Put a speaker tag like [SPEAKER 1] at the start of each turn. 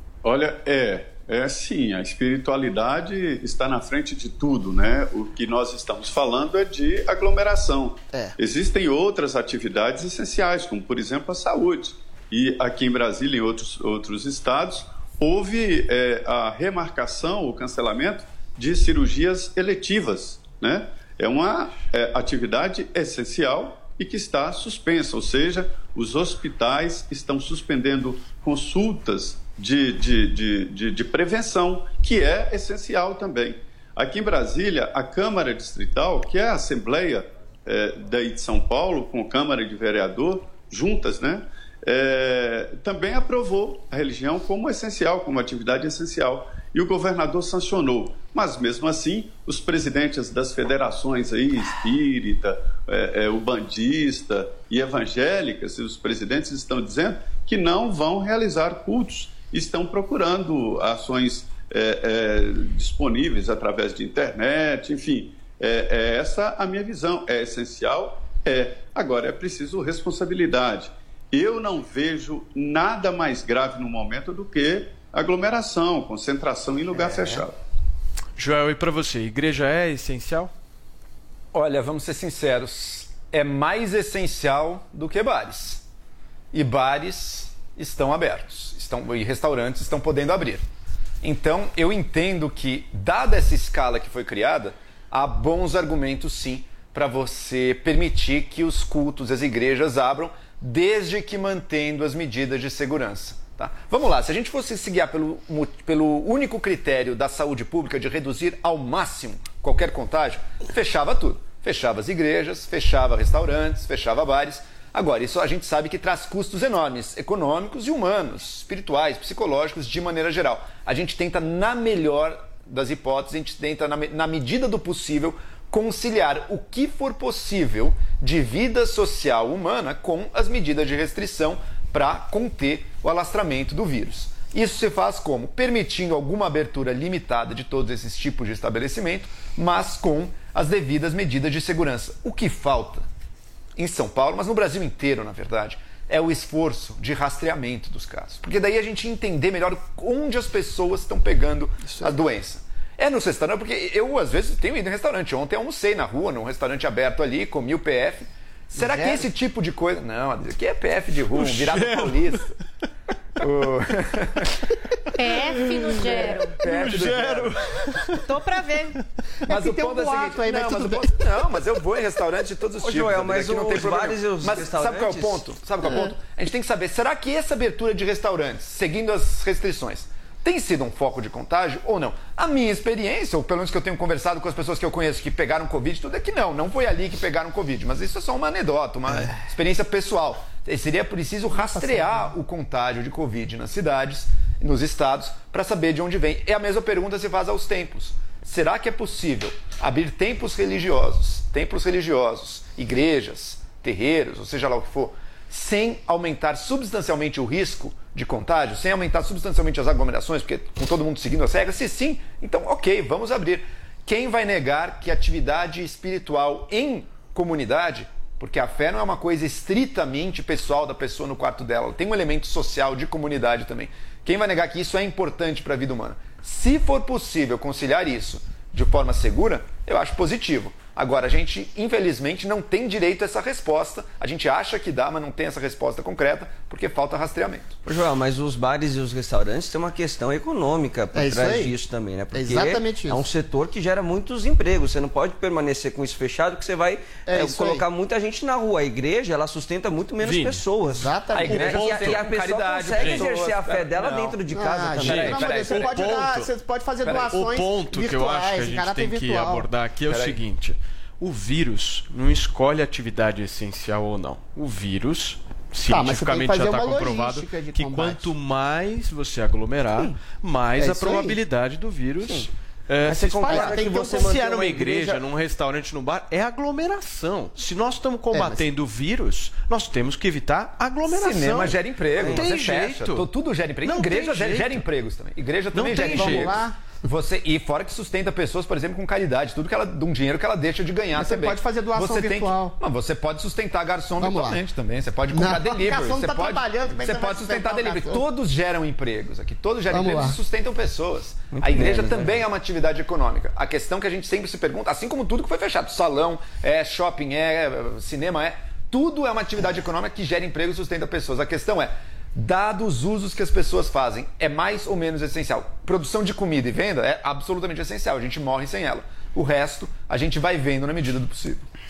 [SPEAKER 1] Olha, é. É sim, a espiritualidade está na frente de tudo, né? O que nós estamos falando é de aglomeração. É. Existem outras atividades essenciais, como por exemplo a saúde. E aqui em Brasília e em outros, outros estados, houve é, a remarcação, o cancelamento de cirurgias eletivas. Né? É uma é, atividade essencial e que está suspensa, ou seja, os hospitais estão suspendendo consultas de, de, de, de, de prevenção, que é essencial também. Aqui em Brasília, a Câmara Distrital, que é a Assembleia é, daí de São Paulo, com Câmara de Vereador, juntas, né? É, também aprovou a religião como essencial, como atividade essencial. E o governador sancionou. Mas, mesmo assim, os presidentes das federações aí, espírita, é, é, ubandista e evangélicas, os presidentes estão dizendo que não vão realizar cultos, estão procurando ações é, é, disponíveis através de internet, enfim. É, é essa a minha visão. É essencial? É. Agora, é preciso responsabilidade. Eu não vejo nada mais grave no momento do que aglomeração, concentração em lugar
[SPEAKER 2] É.
[SPEAKER 1] fechado.
[SPEAKER 2] Joel, e para você, igreja é essencial?
[SPEAKER 3] Olha, vamos ser sinceros, é mais essencial do que bares. E bares estão abertos, estão, e restaurantes estão podendo abrir. Então, eu entendo que, dada essa escala que foi criada, há bons argumentos sim para você permitir que os cultos, as igrejas abram, desde que mantendo as medidas de segurança. Tá? Vamos lá, se a gente fosse se guiar pelo, pelo único critério da saúde pública de reduzir ao máximo qualquer contágio, fechava tudo. Fechava as igrejas, fechava restaurantes, fechava bares. Agora, isso a gente sabe que traz custos enormes, econômicos e humanos, espirituais, psicológicos, de maneira geral. A gente tenta, na melhor das hipóteses, a gente tenta, na, na medida do possível, conciliar o que for possível de vida social humana com as medidas de restrição para conter o alastramento do vírus. Isso se faz como? Permitindo alguma abertura limitada de todos esses tipos de estabelecimento, mas com as devidas medidas de segurança. O que falta em São Paulo, mas no Brasil inteiro, na verdade, é o esforço de rastreamento dos casos. Porque daí a gente entender melhor onde as pessoas estão pegando a doença. É nos restaurantes, porque eu às vezes tenho ido em restaurante. Ontem eu almocei na rua, num restaurante aberto ali, comi o PF. Será que
[SPEAKER 4] Gero?
[SPEAKER 3] esse tipo de coisa. Não, aqui é PF de rua, um virado
[SPEAKER 4] Gero.
[SPEAKER 3] paulista. O-
[SPEAKER 5] PF no Gero.
[SPEAKER 3] PF do Gero.
[SPEAKER 5] Tô pra ver.
[SPEAKER 3] Mas
[SPEAKER 6] que
[SPEAKER 3] o
[SPEAKER 6] tem um
[SPEAKER 3] ponto é seguinte,
[SPEAKER 6] aí, mas
[SPEAKER 3] não, mas
[SPEAKER 6] tudo
[SPEAKER 3] o ponto- não, mas eu vou em restaurante de todos os
[SPEAKER 7] Ô,
[SPEAKER 3] tipos.
[SPEAKER 7] Joel, mas
[SPEAKER 3] não tem
[SPEAKER 7] os
[SPEAKER 3] problema
[SPEAKER 7] bares e
[SPEAKER 3] nenhum.
[SPEAKER 7] os
[SPEAKER 3] Mas sabe qual é o ponto? Sabe qual é o
[SPEAKER 7] É.
[SPEAKER 3] ponto? A gente tem que saber, será que essa abertura de restaurantes, seguindo as restrições, tem sido um foco de contágio ou não? A minha experiência, ou pelo menos que eu tenho conversado com as pessoas que eu conheço que pegaram Covid, tudo é que não, não foi ali que pegaram Covid, mas isso é só uma anedota, uma experiência pessoal. Seria preciso rastrear o contágio de Covid nas cidades, nos estados, para saber de onde vem. E a mesma pergunta se faz aos templos. Será que é possível abrir templos religiosos, templos religiosos, igrejas, terreiros, ou seja lá o que for, sem aumentar substancialmente o risco de contágio, sem aumentar substancialmente as aglomerações, porque com todo mundo seguindo as regras? Se sim, então ok, vamos abrir. Quem vai negar que atividade espiritual em comunidade, porque a fé não é uma coisa estritamente pessoal da pessoa no quarto dela, ela tem um elemento social de comunidade também. Quem vai negar que isso é importante para a vida humana? Se for possível conciliar isso de forma segura, eu acho positivo. Agora, a gente, infelizmente, não tem direito a essa resposta. A gente acha que dá, mas não tem essa resposta concreta, porque falta rastreamento.
[SPEAKER 7] Ô, Joel, mas os bares e os restaurantes têm uma questão econômica por
[SPEAKER 6] É isso
[SPEAKER 7] trás
[SPEAKER 6] aí.
[SPEAKER 7] disso também, né? Porque
[SPEAKER 6] exatamente
[SPEAKER 7] é um setor que gera muitos empregos. Você não pode permanecer com isso fechado, porque você vai
[SPEAKER 6] É isso
[SPEAKER 7] colocar muita gente na rua. A igreja, ela sustenta muito menos
[SPEAKER 2] Vini,
[SPEAKER 7] pessoas.
[SPEAKER 6] Exatamente.
[SPEAKER 7] A igreja e a, e a pessoa
[SPEAKER 3] caridade,
[SPEAKER 7] consegue
[SPEAKER 3] pessoas,
[SPEAKER 7] exercer a fé
[SPEAKER 3] é,
[SPEAKER 7] dela
[SPEAKER 3] não.
[SPEAKER 7] dentro de casa
[SPEAKER 6] Ah,
[SPEAKER 7] também.
[SPEAKER 6] gente, não,
[SPEAKER 2] peraí,
[SPEAKER 6] você
[SPEAKER 2] peraí.
[SPEAKER 6] pode dar,
[SPEAKER 2] ponto-
[SPEAKER 6] você pode fazer
[SPEAKER 3] Peraí.
[SPEAKER 2] O
[SPEAKER 6] doações
[SPEAKER 2] ponto que eu acho que a
[SPEAKER 6] virtuais,
[SPEAKER 2] gente tem que
[SPEAKER 6] virtual.
[SPEAKER 2] Abordar aqui é o
[SPEAKER 3] Peraí.
[SPEAKER 2] seguinte: o vírus não escolhe atividade essencial ou não. O vírus,
[SPEAKER 6] Tá, mas
[SPEAKER 2] cientificamente
[SPEAKER 6] fazer
[SPEAKER 2] já está comprovado que quanto mais você aglomerar, mais
[SPEAKER 6] É
[SPEAKER 2] a
[SPEAKER 6] isso aí.
[SPEAKER 2] probabilidade do vírus. É,
[SPEAKER 7] Mas
[SPEAKER 2] se
[SPEAKER 7] você concorda
[SPEAKER 2] espalhar.
[SPEAKER 7] que você
[SPEAKER 2] se é numa
[SPEAKER 7] uma
[SPEAKER 2] igreja,
[SPEAKER 7] igreja-
[SPEAKER 2] num restaurante, num bar, é aglomeração. Se nós
[SPEAKER 6] É,
[SPEAKER 2] estamos combatendo o vírus, nós temos que evitar aglomeração.
[SPEAKER 3] Cinema gera emprego,
[SPEAKER 2] Não tem
[SPEAKER 3] fecha.
[SPEAKER 2] jeito.
[SPEAKER 3] Tu- Tudo gera emprego.
[SPEAKER 2] Não
[SPEAKER 3] Igreja gera, empregos também. Igreja também
[SPEAKER 2] Não
[SPEAKER 3] gera
[SPEAKER 2] jeito.
[SPEAKER 6] Vamos lá.
[SPEAKER 3] Você, e fora que sustenta pessoas, por exemplo, com caridade, tudo que ela, um dinheiro que ela deixa de ganhar
[SPEAKER 6] você
[SPEAKER 3] também.
[SPEAKER 6] pode fazer doação
[SPEAKER 3] você tem
[SPEAKER 6] virtual.
[SPEAKER 3] Que, mas você pode sustentar garçom
[SPEAKER 6] Vamos lá.
[SPEAKER 3] virtualmente também. Você pode comprar
[SPEAKER 6] Não,
[SPEAKER 3] delivery. você
[SPEAKER 6] tá
[SPEAKER 3] pode,
[SPEAKER 6] trabalhando, é
[SPEAKER 3] você
[SPEAKER 6] você
[SPEAKER 3] pode sustentar delivery.
[SPEAKER 6] garçom?
[SPEAKER 3] Todos geram empregos aqui. Todos geram
[SPEAKER 6] Vamos
[SPEAKER 3] empregos
[SPEAKER 6] lá.
[SPEAKER 3] e sustentam pessoas.
[SPEAKER 7] Muito
[SPEAKER 3] a igreja também
[SPEAKER 7] né?
[SPEAKER 3] é uma atividade econômica. A questão que a gente sempre se pergunta, assim como tudo que foi fechado, salão, é shopping, é cinema, é tudo é uma atividade econômica que gera emprego e sustenta pessoas. A questão é, dados os usos que as pessoas fazem, é mais ou menos essencial. Produção de comida e venda é absolutamente essencial. A gente morre sem ela. O resto, a gente vai vendo na medida do possível.